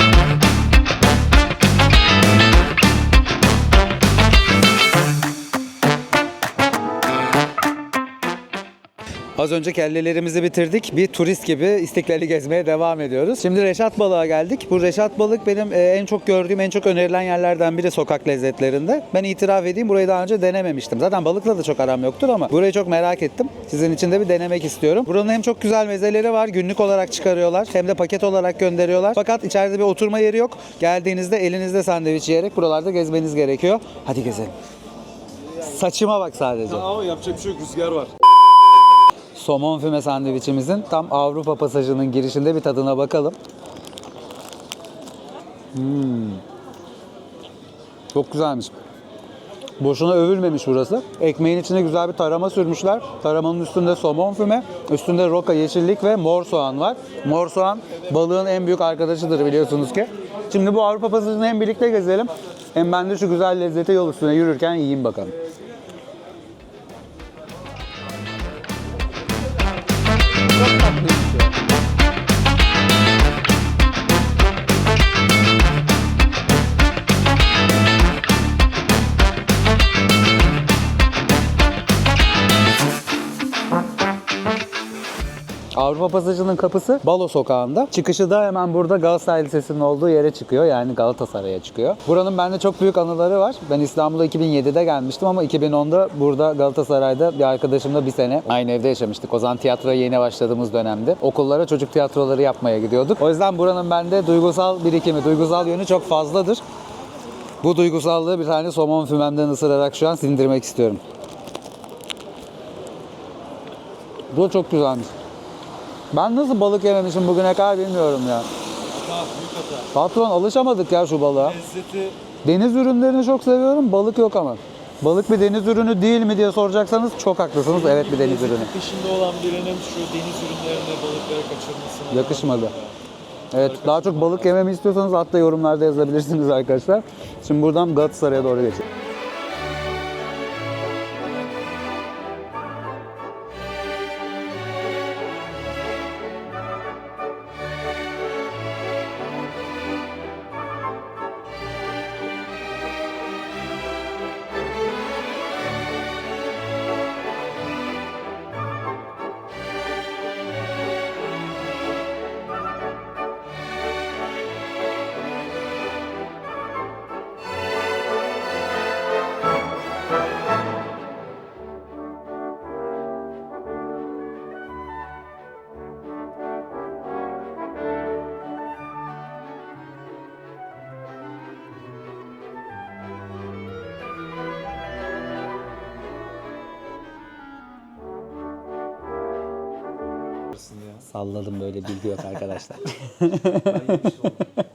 Önce kellelerimizi bitirdik. Bir turist gibi İstiklal'i gezmeye devam ediyoruz. Şimdi Reşat Balık'a geldik. Bu Reşat Balık benim e, en çok gördüğüm, en çok önerilen yerlerden biri sokak lezzetlerinde. Ben itiraf edeyim burayı daha önce denememiştim. Zaten balıkla da çok aram yoktur ama burayı çok merak ettim. Sizin için de bir denemek istiyorum. Buranın hem çok güzel mezeleri var, günlük olarak çıkarıyorlar. Hem de paket olarak gönderiyorlar. Fakat içeride bir oturma yeri yok. Geldiğinizde elinizde sandviç yiyerek buralarda gezmeniz gerekiyor. Hadi gezelim. Saçıma bak sadece. Ama yapacak bir şey yok, rüzgar var. Somon füme sandviçimizin tam Avrupa pasajının girişinde bir tadına bakalım. Hmm. Çok güzelmiş. Boşuna övülmemiş burası. Ekmeğin içine güzel bir tarama sürmüşler. Taramanın üstünde somon füme, üstünde roka yeşillik ve mor soğan var. Mor soğan balığın en büyük arkadaşıdır biliyorsunuz ki. Şimdi bu Avrupa pasajını hem birlikte gezelim hem ben de şu güzel lezzeti yol üstüne yürürken yiyeyim bakalım. Avrupa Pasajı'nın kapısı Balo Sokağı'nda. Çıkışı da hemen burada Galatasaray Lisesi'nin olduğu yere çıkıyor. Yani Galatasaray'a çıkıyor. Buranın bende çok büyük anıları var. Ben İstanbul'a 2007'de gelmiştim ama 2010'da burada Galatasaray'da bir arkadaşımla bir sene aynı evde yaşamıştık. O zaman tiyatroya yeni başladığımız dönemde. Okullara çocuk tiyatroları yapmaya gidiyorduk. O yüzden buranın bende duygusal birikimi, duygusal yönü çok fazladır. Bu duygusallığı bir tane somon fümemden ısırarak şu an sindirmek istiyorum. Bu çok güzelmiş. Ben nasıl balık yememişim bugüne kadar bilmiyorum ya. Hata, büyük hata. Patron alışamadık ya şu balığa. Lezzeti Deniz ürünlerini çok seviyorum, balık yok ama. Balık bir deniz ürünü değil mi diye soracaksanız çok haklısınız. Evet bir deniz ürünü. peşinde olan birinin şu deniz ürünlerinde balıkları kaçırmasına... Yakışmadı. Evet daha çok balık yememi istiyorsanız altta yorumlarda yazabilirsiniz arkadaşlar. Şimdi buradan Galatasaray'a doğru geçelim. Salladım böyle bilgi yok arkadaşlar.